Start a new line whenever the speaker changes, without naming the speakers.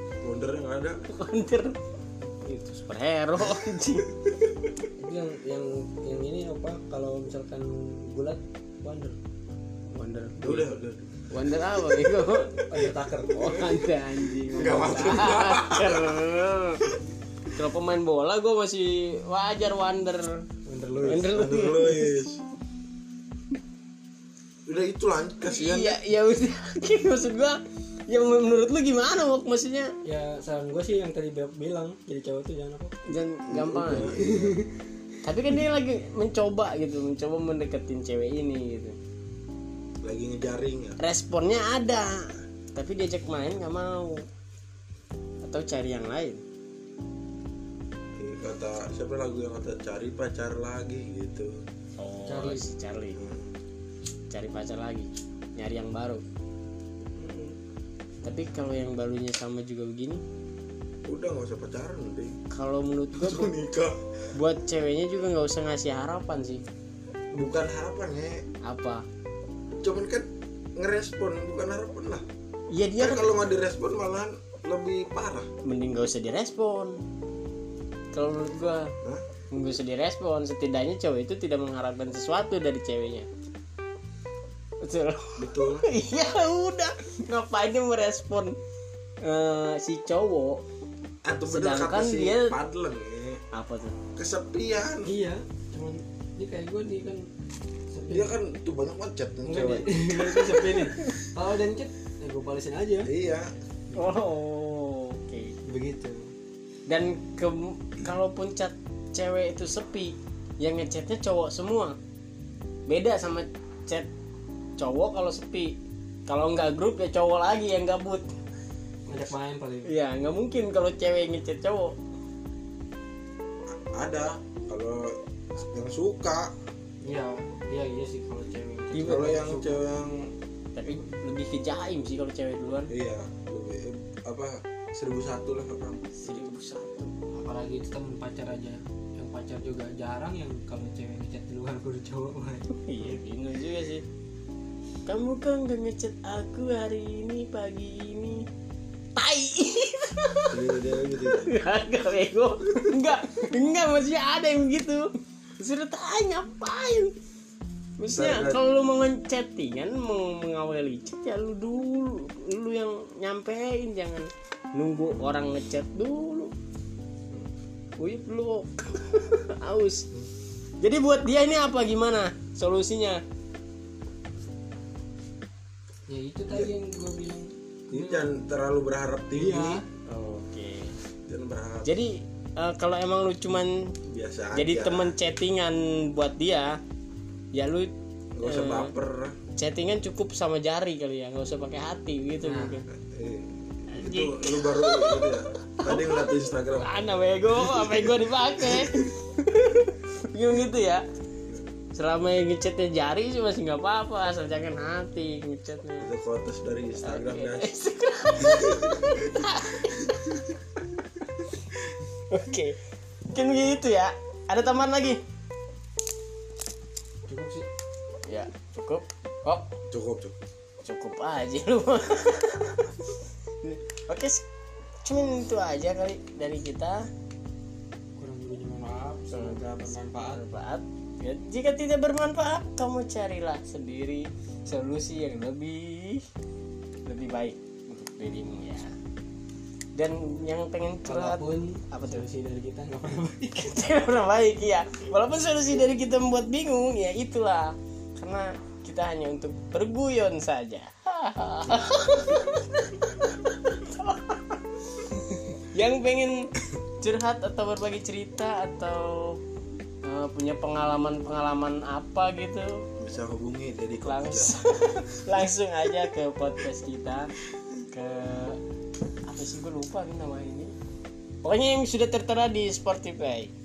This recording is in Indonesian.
wonder yang ada
Wonder itu superhero anjing
itu yang yang yang ini apa kalau misalkan gulat wonder
Wonder
udah udah
Wonder apa itu
undertaker
oh ada anjing
Nggak masuk.
Wonder. kalau pemain bola gue masih wajar Wonder
wonder lu ya.
Wonder lu.
Wonder Luis udah itu lanjut kasihan
Iya, ya udah. Maksud gua, ya menurut lu gimana? Wak? Maksudnya
ya saran gue sih yang tadi Beb bilang jadi cowok tuh jangan apa
jangan gampang. Tapi kan dia lagi mencoba gitu, mencoba mendekatin cewek ini gitu.
lagi ngejaring ya
Responnya ada, tapi diajak main nggak mau. Atau cari yang lain.
Ini kata siapa lagu yang kata cari pacar lagi gitu
Oh,
Charlie.
si Charlie. Cari pacar lagi, nyari yang baru. Tapi kalau yang barunya sama juga begini,
udah nggak usah pacaran deh
kalau menurut gue
langsung nikah
buat ceweknya juga nggak usah ngasih harapan sih
bukan harapan ya
apa
cuman kan ngerespon bukan harapan lah
iya dia
ya
kan
kalau nggak direspon malahan lebih parah
mending nggak usah direspon kalau menurut gua
Hah?
nggak usah direspon setidaknya cowok itu tidak mengharapkan sesuatu dari ceweknya betul
betul
iya udah ngapain dia merespon eh, si cowok
atau bener kata
Sedangkan
si
dia-
Padleng ya
apa tuh
kesepian
iya cuman ini kayak gue nih kan sepi
dia kan tuh banyak banget chat yang
enggak
cewek
dia dia kan sepi nih kalau dan chat ya gue balesin aja
iya
oh oke
begitu
dan ke kalaupun chat cewek itu sepi yang ngechatnya cowok semua beda sama chat cowok kalau sepi kalau nggak grup ya cowok lagi yang gabut
ngajak main paling
ya nggak mungkin kalau cewek ngechat cowok
ada kalau yang suka
iya iya iya sih kalau cewek
Iya,
kalau yang cewek yang
tapi lebih ke jaim sih kalau cewek duluan
iya lebih apa seribu satu lah kakak
seribu satu
apalagi itu temen pacar aja yang pacar juga jarang yang kalau cewek ngechat duluan baru cowok main
iya bingung juga sih kamu kan gak ngechat aku hari ini pagi ini tai
Iya, dia gitu
Enggak bego Enggak Enggak masih ada yang begitu Sudah tanya ngapain Maksudnya
Bentar, bentar.
kalau lu mau ngechattingan Mau mengawali chat ya lu dulu Lu yang nyampein Jangan nunggu orang ngechat dulu Uyup lu Aus Jadi buat dia ini apa gimana solusinya
ya itu tadi yang gue bilang
Jadi
Hmm.
jangan terlalu berharap tinggi
Iya.
Oke
jangan berharap
Jadi eh, kalau emang lu cuman
biasa
jadi
aja.
temen chattingan buat dia Ya lu
nggak usah
eh,
baper
chattingan cukup sama jari kali ya nggak usah pakai hati gitu
Nah.
mungkin
Eh, itu lu baru gitu ya tadi ngeliat di Instagram
mana bego apa yang gue dipakai gitu gitu ya selama yang ngechatnya jari sih masih nggak apa-apa asal jangan hati ngechatnya
itu quotes dari Instagram guys
oke mungkin gitu ya ada tambahan lagi
cukup sih
ya cukup oh
cukup cukup
cukup aja lu oke cuman itu aja kali dari kita
kurang lebihnya mohon maaf semoga bermanfaat
bermanfaat. Ya, jika tidak bermanfaat, kamu carilah sendiri solusi yang lebih lebih baik untuk dirimu ya. Dan yang pengen curhat
walaupun apa
Apa tuh?
solusi dari kita nggak pernah baik
tidak pernah baik ya. Walaupun solusi dari kita membuat bingung ya itulah karena kita hanya untuk berguyon saja. yang pengen curhat atau berbagi cerita atau eh, punya pengalaman-pengalaman apa gitu
bisa hubungi jadi
langsung langsung aja ke podcast kita ke apa sih gue lupa nih nama ini pokoknya yang sudah tertera di Spotify